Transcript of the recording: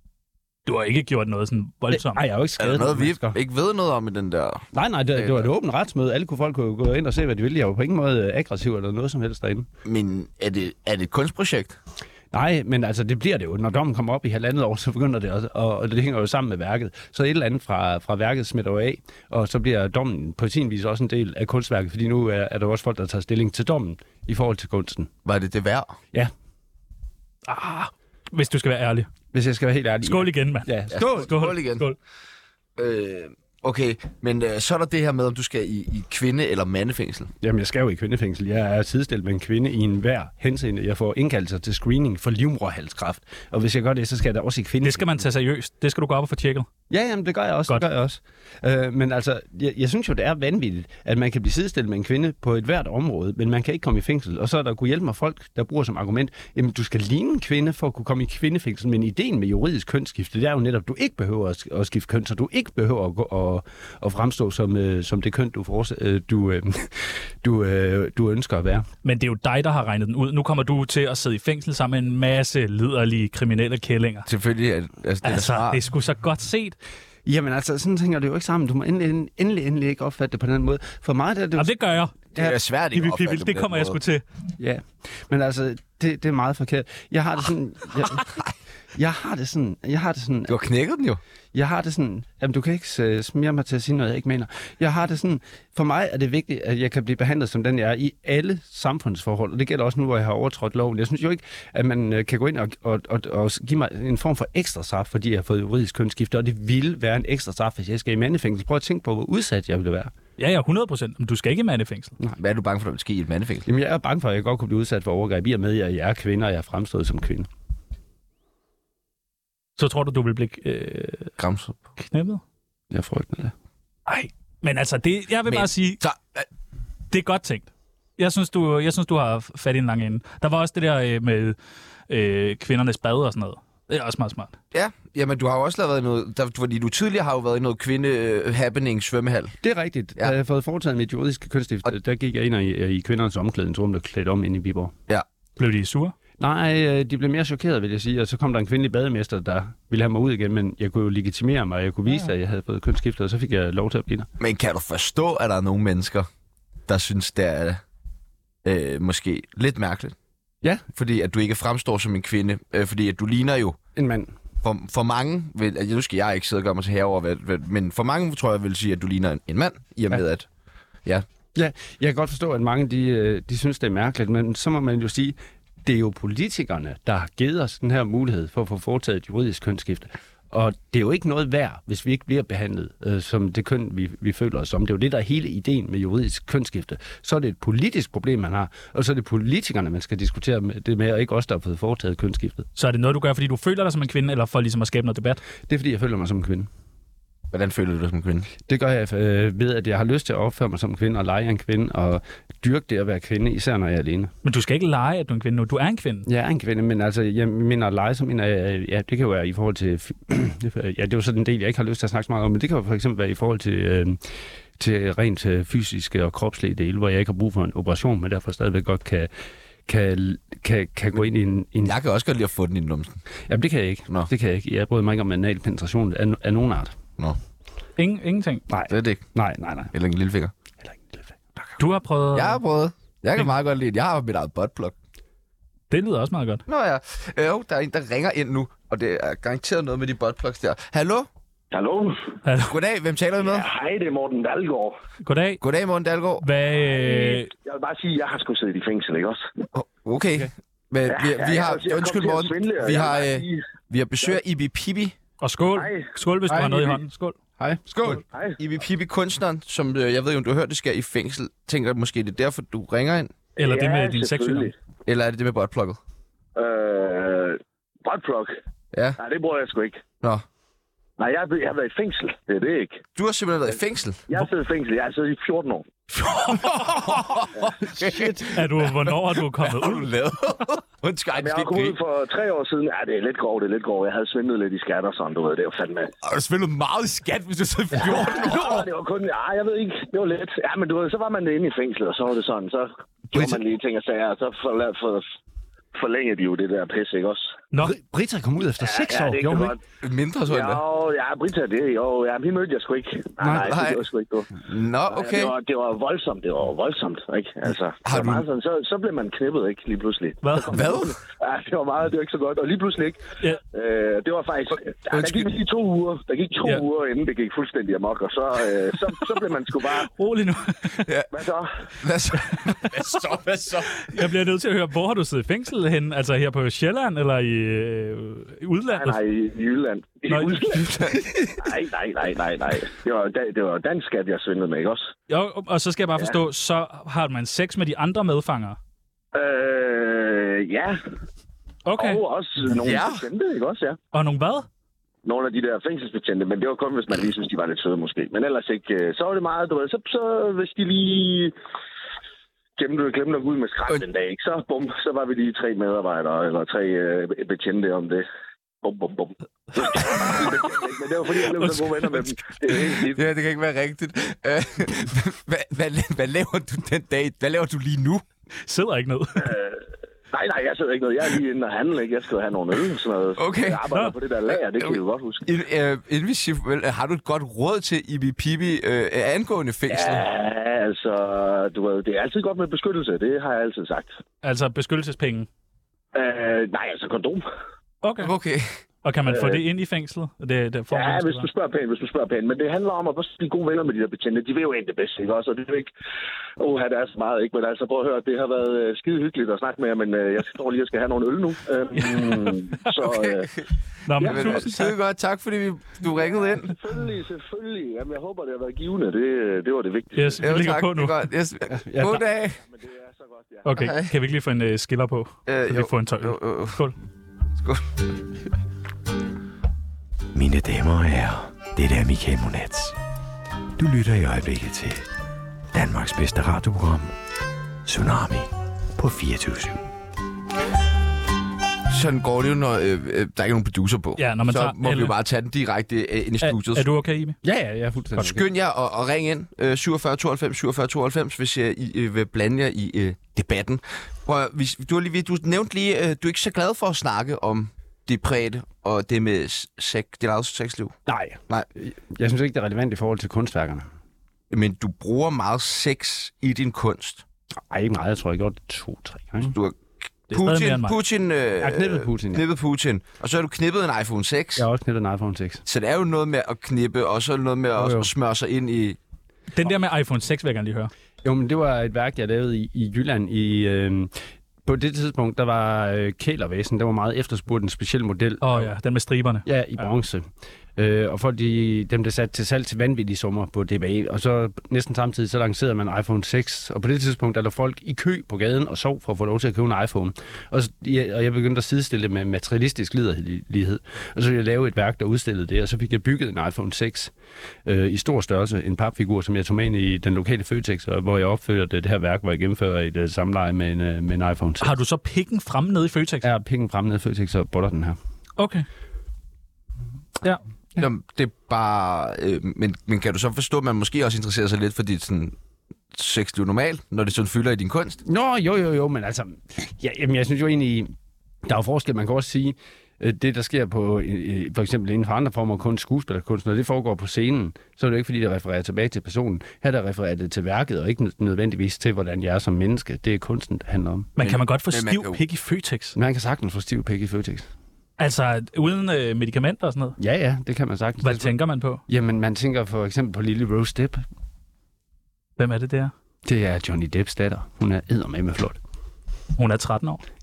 Du har ikke gjort noget sådan voldsomt. Nej, jeg er jo ikke Er der skadet. noget, vi mennesker. ikke ved noget om i den der... Nej, nej, det, det var et åbent retsmøde. Alle kunne, folk kunne jo gå ind og se, hvad de ville. Jeg var på ingen måde øh, aggressiv eller noget som helst derinde. Men er det, er det et kunstprojekt? Nej, men altså, det bliver det jo. Når dommen kommer op i halvandet år, så begynder det også, og, og det hænger jo sammen med værket. Så et eller andet fra, fra værket smitter jo af, og så bliver dommen på sin vis også en del af kunstværket, fordi nu er, er der jo også folk, der tager stilling til dommen i forhold til kunsten. Var det det værd? Ja, Hvis du skal være ærlig. hvis jeg skal være helt ærlig. Skål igen, mand. Ja, Ja, skål. skål igen. Skål. Øh, okay, men øh, så er der det her med, om du skal i, i kvinde- eller mandefængsel. Jamen, jeg skal jo i kvindefængsel. Jeg er sidestillet med en kvinde i enhver henseende. Jeg får indkaldelser til screening for livmorhalskræft. Og hvis jeg gør det, så skal jeg da også i kvinde. Det skal man tage seriøst. Det skal du gå op og få tjekket. Ja, jamen, det gør jeg også. Godt. Godt. Det gør jeg også. Øh, men altså, jeg, jeg synes jo, det er vanvittigt, at man kan blive sidestillet med en kvinde på et hvert område, men man kan ikke komme i fængsel. Og så er der kunne hjælpe mig folk, der bruger som argument, jamen, du skal ligne en kvinde for at kunne komme i kvindefængsel, men ideen med juridisk kønsskifte, det er jo netop, du ikke behøver at, at skifte køn, så du ikke behøver at, gå, og, at fremstå som, øh, som det køn, du, forse, øh, du, øh, du, øh, du ønsker at være. Men det er jo dig, der har regnet den ud. Nu kommer du til at sidde i fængsel sammen med en masse liderlige kriminelle kællinger. Selvfølgelig, er, altså, det er da Altså, smart. det er sgu så godt set. Jamen altså, sådan tænker det jo ikke sammen. Du må endelig, endelig, endelig ikke opfatte det på den måde. For mig der er det jo Jamen, det gør jeg. det er svært ikke Pippi, at opfatte pippi, på det den kommer jeg måde. sgu til. Ja, men altså, det, det er meget forkert. Jeg har det sådan... Jeg, jeg har det sådan... Jeg har det sådan... Du har knækket den jo. Jeg har det sådan... Jamen, du kan ikke øh, smire mig til at sige noget, jeg ikke mener. Jeg har det sådan... For mig er det vigtigt, at jeg kan blive behandlet som den, jeg er i alle samfundsforhold. Og det gælder også nu, hvor jeg har overtrådt loven. Jeg synes jo ikke, at man øh, kan gå ind og, og, og, og give mig en form for ekstra straf, fordi jeg har fået juridisk kønsskifte. Og det ville være en ekstra straf, hvis jeg skal i mandefængsel. Prøv at tænke på, hvor udsat jeg ville være. Ja, ja, 100 procent. Men du skal ikke i mandefængsel. Hvad er du bange for, der vil ske i et mandefængsel? Jamen, jeg er bange for, at jeg godt kunne blive udsat for overgreb, i og med, at jeg er kvinde, og jeg er fremstået som kvinde. Så tror du, du vil blive øh, Gramsup. knæppet? Jeg frygter det. Nej. Men altså, det, jeg vil Men- bare sige, Så, øh, det er godt tænkt. Jeg synes, du, jeg synes, du har fat i en lang ende. Der var også det der øh, med øh, kvindernes bad og sådan noget. Det er også meget smart. ja, jamen du har jo også lavet noget, der, fordi du tidligere har jo været i noget kvinde-happening svømmehal. Det er rigtigt. Ja. Ja. Da jeg havde fået foretaget mit juridiske kønsstift, og... der gik jeg ind i, i kvindernes omklædningsrum, der klædte om inde i Viborg. Blev de sure? Nej, øh, de blev mere chokeret, vil jeg sige, og så kom der en kvindelig bademester, der ville have mig ud igen, men jeg kunne jo legitimere mig, og jeg kunne vise, ja. at jeg havde fået kønsskiftet, og så fik jeg lov til at blive der. Men kan du forstå, at der er nogle mennesker, der synes, det er øh, måske lidt mærkeligt? Ja. Fordi at du ikke fremstår som en kvinde. Øh, fordi at du ligner jo En mand. for, for mange, vil, altså, nu skal jeg ikke sidde og gøre mig til herover, hvad, hvad, men for mange tror jeg vil sige, at du ligner en, en mand, i og Ja. med at... Ja, Ja, jeg kan godt forstå, at mange de, øh, de synes, det er mærkeligt, men så må man jo sige, det er jo politikerne, der har givet os den her mulighed for at få foretaget et juridisk kønsskifte. Og det er jo ikke noget værd, hvis vi ikke bliver behandlet øh, som det køn, vi, vi føler os som. Det er jo det, der er hele ideen med juridisk kønsskifte. Så er det et politisk problem, man har, og så er det politikerne, man skal diskutere med, det med, og ikke os, der har fået foretaget kønsskiftet. Så er det noget, du gør, fordi du føler dig som en kvinde, eller for ligesom at skabe noget debat? Det er, fordi jeg føler mig som en kvinde. hvordan føler du dig som kvinde? Det gør jeg øh, ved, at jeg har lyst til at opføre mig som en kvinde, og lege en kvinde, og dyrke det at være kvinde, især når jeg er alene. Men du skal ikke lege, at du er en kvinde nu. Du er en kvinde. Jeg er en kvinde, men altså, jeg mener at lege, så mener jeg, ja, det kan jo være i forhold til, ja, det er jo sådan en del, jeg ikke har lyst til at snakke så meget om, men det kan jo for eksempel være i forhold til, øh, til rent øh, fysiske og kropslige dele, hvor jeg ikke har brug for en operation, men derfor stadigvæk godt kan, kan, kan, kan gå ind i en... en Jeg kan også godt lide at få den i numsen. Jamen, det kan jeg ikke. Nå. Det kan jeg ikke. Jeg bryder mig ikke om anal penetration af, af nogen art. Nå, Ingen, ingenting. Nej, det er det ikke. nej, nej, nej. Eller en lillefinger. Heller ikke en lille fag. Du har prøvet... Jeg har prøvet. Jeg kan meget godt lide det. Jeg har mit eget buttplug. Det lyder også meget godt. Nå ja, øh, jo, der er en, der ringer ind nu, og det er garanteret noget med de buttplugs der. Hallo? Hallo? Goddag, hvem taler vi med? Ja, hej, det er Morten Dalgaard. Goddag. Goddag, Morten Dalgaard. Hvad... Øh, Jeg vil bare sige, at jeg har sgu siddet i fængsel, ikke også? Oh, okay. okay. Men vi, vi jeg har... kom til at undskyld, Morten. svindle, og Vi jeg vil har, bare øh, sige, vi har besøg af Ibi Pibi. og skål. Hej. Skål, hvis du Hej, har noget i Mimi. hånden. Skål. Hej. Skål. Hej. Ibi Pibi kunstneren, som øh, jeg ved jo, om du har hørt, det skal i fængsel. Tænker jeg måske, det er derfor, du ringer ind? Eller det Ja, med din sexsygdom. selvfølgelig. Eller er det det med buttplugget? Øh, buttplug. Ja. Nej, det bruger jeg sgu ikke. Nå. Nej, jeg, jeg har været i fængsel. Det er det ikke. Du har simpelthen været i fængsel. Jeg har siddet i fængsel. Jeg har siddet i 14 år. Shit. Er du, hvornår er du kommet Hvad har du ud? lavet? Undskyld, ej, Men det jeg skal var kommet ud ikke for tre år siden. Ja, det er lidt grov, det er lidt grov. Jeg havde svindlet lidt i skatter og sådan, du ved. Det var fandme... Har du spillet meget i skat, hvis du så 14 Nå, det var kun... Ja, jeg ved ikke. Det var lidt. Ja, men du ved, så var man inde i fængslet, og så var det sådan. Så gjorde man lige ting og sager, og så forla- for, forlængede de jo det der pis, ikke også? Nå, Brita kom ud efter ja, 6 ja, år, det er gjorde ikke hun godt. ikke? Mindre, tror jeg. Ja, endda. og- ja, Britta, det er jo... Ja, men hende mødte jeg sgu ikke. Nej, nej. nej, nej. det var sgu ikke du. Nå, Ja, okay. det, var, det var voldsomt, det var voldsomt, ikke? Altså, det Har var du- meget sådan, så, så blev man knippet, ikke, lige pludselig. hvad? Hvad? Ja, det var meget, det var ikke så godt, og lige pludselig ikke. Ja. Øh, det var faktisk, ja, der undskyld. gik lige to uger, der gik to Ja. ja. uger, inden det gik fuldstændig amok, og så, øh, så, så blev man sgu bare, Rolig nu. hvad så? Hvad så? Hvad så? Hvad så? Jeg bliver nødt til at høre, hvor har du siddet i fængsel henne? Altså her på Sjælland eller i, øh, i Nej, udlandet? nej, i, i Jylland. I Nå, i Jylland. Nej, nej, nej, nej, nej. Det var, da- det var dansk skat, jeg svindede med, ikke også? Jo, og så skal jeg bare forstå, så har man sex med de andre medfanger. Øh, ja, Okay. og også nogle Ja. ja. bestemte, ikke også, ja? Og nogle hvad? nogle af de der fængselsbetjente, men det var kun, hvis man lige synes, de var lidt søde måske. Men ellers ikke. øh, Så var det meget, du ved, så, så hvis de lige glemte, glemte at gå ud med skrald den dag, ikke? så bum, så var vi lige tre medarbejdere, eller tre øh, betjente om det. Bum, bum, bum. men det var fordi, jeg blev så gode venner med dem. Det er helt vildt. Ja, det kan ikke være rigtigt. Øh, hvad, hvad, hvad, laver du den dag? Hvad laver du lige nu? Sidder ikke ned. Nej, nej, jeg sidder ikke noget. Jeg er lige inde og handle, ikke? Jeg skal jo have nogle øl og sådan noget. Okay. Jeg arbejder Nå. på det der lager, det kan vi jo godt huske. In, øh, inden vi siger farvel, øh, har du et godt råd til Ibi Pibi øh, angående fængsel? Ja. Ja, altså, du ved, det er altid godt med beskyttelse. Det har jeg altid sagt. Altså beskyttelsespenge. Øh, nej, altså kondom. Okay. Okay. Og kan man få det ind i fængslet? Det, det får Øh, Ja, man hvis du måske spørger pænt, hvis du spørger pænt. Men det handler om at også blive gode venner med de der betjente. De vil jo egentlig det bedste, ikke også? Og det er jo ikke... Åh, det er så meget, ikke? Men altså, prøv at høre, det har været øh, skide hyggeligt at snakke med jer, men øh, jeg står lige og skal have nogle øl nu. Øhm, så øh, bare. Nå, men Men, tusind tak. Skide godt. Tak, fordi vi, du ringede ind. selvfølgelig, selvfølgelig. Jamen, jeg håber, det har været givende. Det, øh, det var det vigtigste. Yes, vi Jo, ligger tak. på det nu. er Godt. Yes. God dag. Men det er så godt, ja. Okay, Hej. kan vi ikke lige få en øh, skiller på? Øh, Øh, vi jo. får en tøj. Jo, jo, jo. Skål. Mine damer og herrer, det er Michael Monats. Du lytter i øjeblikket til Danmarks bedste radioprogram, Tsunami på 24 Sådan går det jo, når øh, øh, der er ikke nogen producer på. Ja, når man så tager må vi jo alle- bare tage den direkte øh, ind i studiet. Er, er du okay, Ibe? Ja, ja, jeg er fuldstændig. okay. Skynd jer og, og ring ind øh, 47 92 47 92, hvis øh, I øh, vil blande jer i øh, debatten. Prøv, at- hvis, du, har lige, du nævnte lige, øh, du er ikke så glad for at snakke om det private og det med s- sek, dit eget sexliv. Nej. Nej. Jeg synes ikke, det er relevant i forhold til kunstværkerne. Men du bruger meget sex i din kunst. Ej, ikke meget. Jeg tror, jeg gjorde det to-tre gange. Du har Det er stadig mere Putin, end mig. Putin, øh, Jeg har knippet Putin, ja. knippet Putin, og så har du knippet en iPhone 6. Jeg har også knippet en iPhone 6. Så det er jo noget med at knippe, og så er det noget med at jo. smøre sig ind i... Den der med iPhone 6 vil jeg gerne lige høre. Jo, men det var et værk, jeg lavede i, i Jylland i... Øh, på det tidspunkt, der var øh, kælervæsen, der var meget efterspurgt en speciel model. Åh oh, ja, den med striberne. Ja, i bronze. Øh, og folk, de, dem der satte til salg til vanvittige summer på DBA, og så næsten samtidig, så lancerede man iPhone 6, og på det tidspunkt, der lå folk i kø på gaden og sov for at få lov til at købe en iPhone. Og, så, ja, og jeg begyndte at sidestille det med materialistisk liderlighed, og så ville jeg lave et værk, der udstillede det, og så fik jeg bygget en iPhone 6 øh, i stor størrelse, en papfigur, som jeg tog med ind i den lokale Føtex, og hvor jeg opførte det her værk, hvor jeg gennemfører et øh, samleje med en, øh, med en iPhone 6. Har du så pikken frem nede i Føtex? Jeg har penge frem ned i Føtex og butter den her. Okay. Ja. Ja. Det er bare... Øh, men, men kan du så forstå, at man måske også interesserer sig lidt for dit sådan, sexliv normalt, når det sådan fylder i din kunst? Nå, jo, jo, jo, men altså, ja, jamen, jeg synes jo egentlig, der er jo forskel, man kan også sige, øh, det, der sker på, øh, for eksempel inden for andre former, kun skuespillerkunst, når det foregår på scenen, så er det jo ikke, fordi det refererer tilbage til personen. Her der refererer det til værket, og ikke nødvendigvis til, hvordan jeg er som menneske. Det er kunsten, det handler om. Men kan man godt få men man stiv kan jo- pik i Føtex? Man kan sagtens få stiv pik i Føtex. Altså, uden øh, medicamenter og sådan noget? Ja, ja, det kan man sagtens. Hvad tænker man på? Jamen, man tænker for eksempel på Lille Rose Depp. Hvem er det der? Det er Johnny Depps datter. Hun er eddermame flot. Hun er 13 år.